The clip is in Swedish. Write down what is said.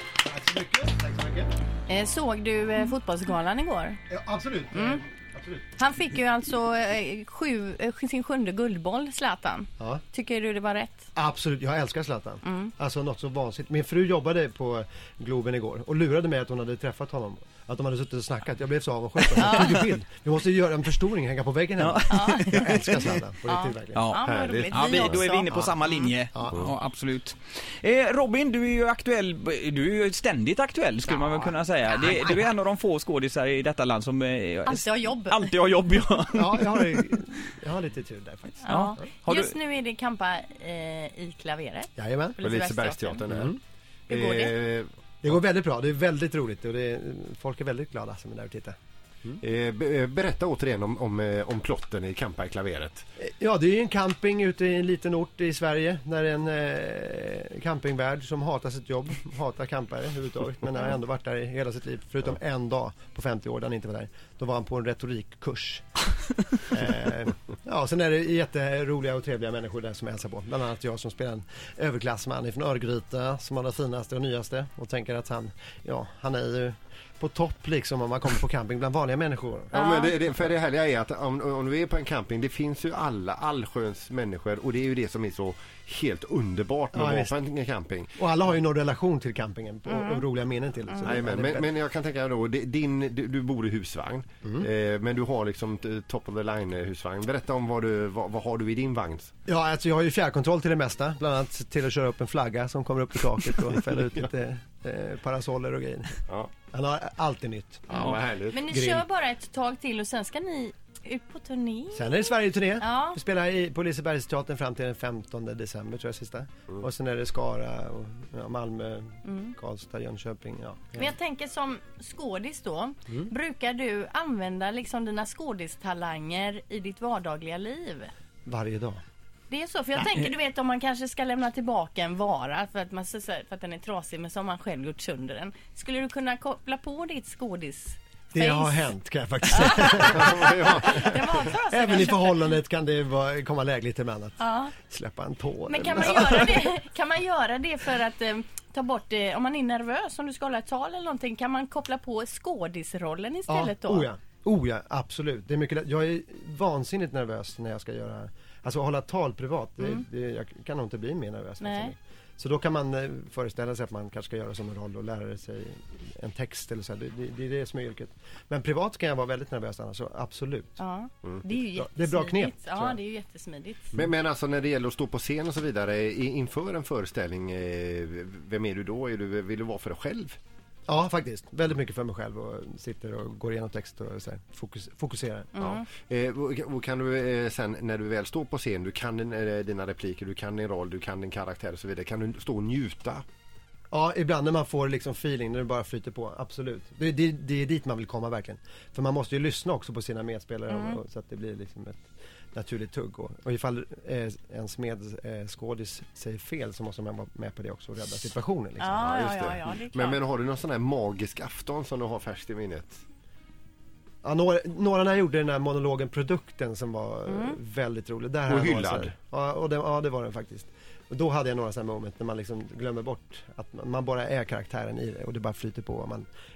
Tack så mycket. Tack så mycket. Eh, Såg du eh, fotbollsgalan igår? Ja, absolut. Mm. Eh, absolut. Han fick ju alltså eh, sju, eh, sin sjunde guldboll, Zlatan. Ja. Tycker du det var rätt? Absolut, jag älskar Zlatan. Mm. Alltså något så vansinnigt. Min fru jobbade på Globen igår och lurade mig att hon hade träffat honom. Att de hade suttit och snackat. Jag blev så avundsjuk. Jag tog en bild. Vi måste ju göra en förstoring, hänga på väggen hemma. Jag älskar Zlatan på riktigt verkligen. Ja. vad härligt. roligt. Ja, Vi vi, då också. är vi inne på samma linje. Ja, absolut. Eh, Robin, du är ju aktuell, du är ju ständigt aktuell skulle man väl kunna säga. Det, du är en av de få skådisar i detta land som eh, Alltid har jobb. alltid har jobb. Ja. Ja, jag har, jag har lite tur där faktiskt. Ja. Har du- Just nu är det Kampa eh, i klaveret. Jajamän. på På Lisebergsteatern Eh, där. Hur går Eh, det? Det går väldigt bra. Det är väldigt roligt och det är, folk är väldigt glada som är där och tittar. Eh, be- eh, berätta återigen om, om, eh, om plotten i Kampa i klaveret. Ja, det är ju en camping ute i en liten ort i Sverige där en eh, campingvärd som hatar sitt jobb, hatar campare överhuvudtaget men har ändå varit där i hela sitt liv förutom en dag på 50 år där han inte var där. Då var han på en retorikkurs. eh, ja, sen är det jätteroliga och trevliga människor där som hälsar på. Bland annat jag som spelar en överklassman från Örgryte som har det finaste och nyaste och tänker att han, ja, han är ju på topp liksom om man kommer på camping bland vanliga människor. Ja, men det, det, för det härliga är att om, om du är på en camping, det finns ju alla, allsköns människor och det är ju det som är så helt underbart med Ja, att visst. Mm. vara på en camping. Och alla har ju någon relation till campingen och, Mm. och roliga minnen till. Så Nej, men, det är men, men jag kan tänka då, det- din, du, du bor i husvagn, eh, men du har liksom t- top of the line eh, husvagn. Berätta om vad, du, vad, vad har du i din vagn? Ja, alltså jag har ju fjärrkontroll till det mesta. Bland annat till att köra upp en flagga som kommer upp i taket och fälla ut lite eh, parasoller och grejer. Ja, Han har alltid nytt. ja vad härligt. Men ni Grym. kör bara ett tag till och sen ska ni ut på turné. Sen är det Sverige-turné. Ja. Vi spelar i, på Lisebergsteatern fram till den 15 december tror jag sista. Mm. Och sen är det Skara, och, ja, Malmö, Karlstad, Jönköping. Ja. Mm. Men jag tänker som skådis då. Mm. Brukar du använda liksom dina skådistalanger i ditt vardagliga liv? Varje dag. Det är så, för jag tänker du vet om man kanske ska lämna tillbaka en vara för att, man, så- så- för att den är trasig men så har man själv gjort sönder den. Skulle du kunna koppla på ditt skådis Det har hänt kan jag faktiskt säga. Det var trasig Även i kanske. förhållandet kan det vara, komma lägligt emellanåt. Ja. Släppa en tår. Men kan man, göra det, kan man göra det för att eh, ta bort, eh, om man är nervös om du ska hålla ett tal eller någonting, kan man koppla på skådisrollen istället ja, då? Oh ja. Oh ja, absolut. Det är mycket, lätt. jag är vansinnigt nervös när jag ska göra, alltså hålla tal privat. Det, det, jag kan nog inte bli mer nervös. Mm. Nej. faktiskt. Så då kan man eh, föreställa sig att man kanske ska göra som en roll och lära sig en text eller så. här. Det, det, det är det som är yrket. Men privat kan jag vara väldigt nervös annars, så absolut. Ja, Det är ju Ja, det är bra knep, jättesmidigt. tror Ja, jag. det är ju jättesmidigt. Mm. Men, men alltså när det gäller att stå på scen och så vidare i- inför en föreställning, eh, vem är du då? Är du, vill du vara för dig själv? Ja, faktiskt. Väldigt mycket för mig själv och sitter och går igenom text och så här, fokus, fokuserar. Mm. Ja. Eh, och- och kan du eh, sen när du väl står på scen, du kan din, eh, dina repliker, du kan din roll, du kan din karaktär och så vidare. Kan du stå och njuta? Ja, ibland när man får liksom feeling, när det bara flyter på. Absolut. Det, det, det är dit man vill komma verkligen. För man måste ju lyssna också på sina medspelare och, och, så att det blir liksom ett naturligt tugg. Och, och ifall eh, ens medskådis säger fel så måste man vara med på det också och rädda situationen. Liksom. Ja, ja, just ja, det. ja, det är klart. Men, men har du någon sån här magisk afton som du har färskt i minnet? Ja, några, några när jag gjorde den där monologen Produkten som var eh, Mm. väldigt rolig. Där hade jag några hyllad. så här- Ja, och den, ja, det var den faktiskt. Och då hade jag några sådana moment när man liksom glömmer bort att man, man bara är karaktären i det och det bara flyter på. Och man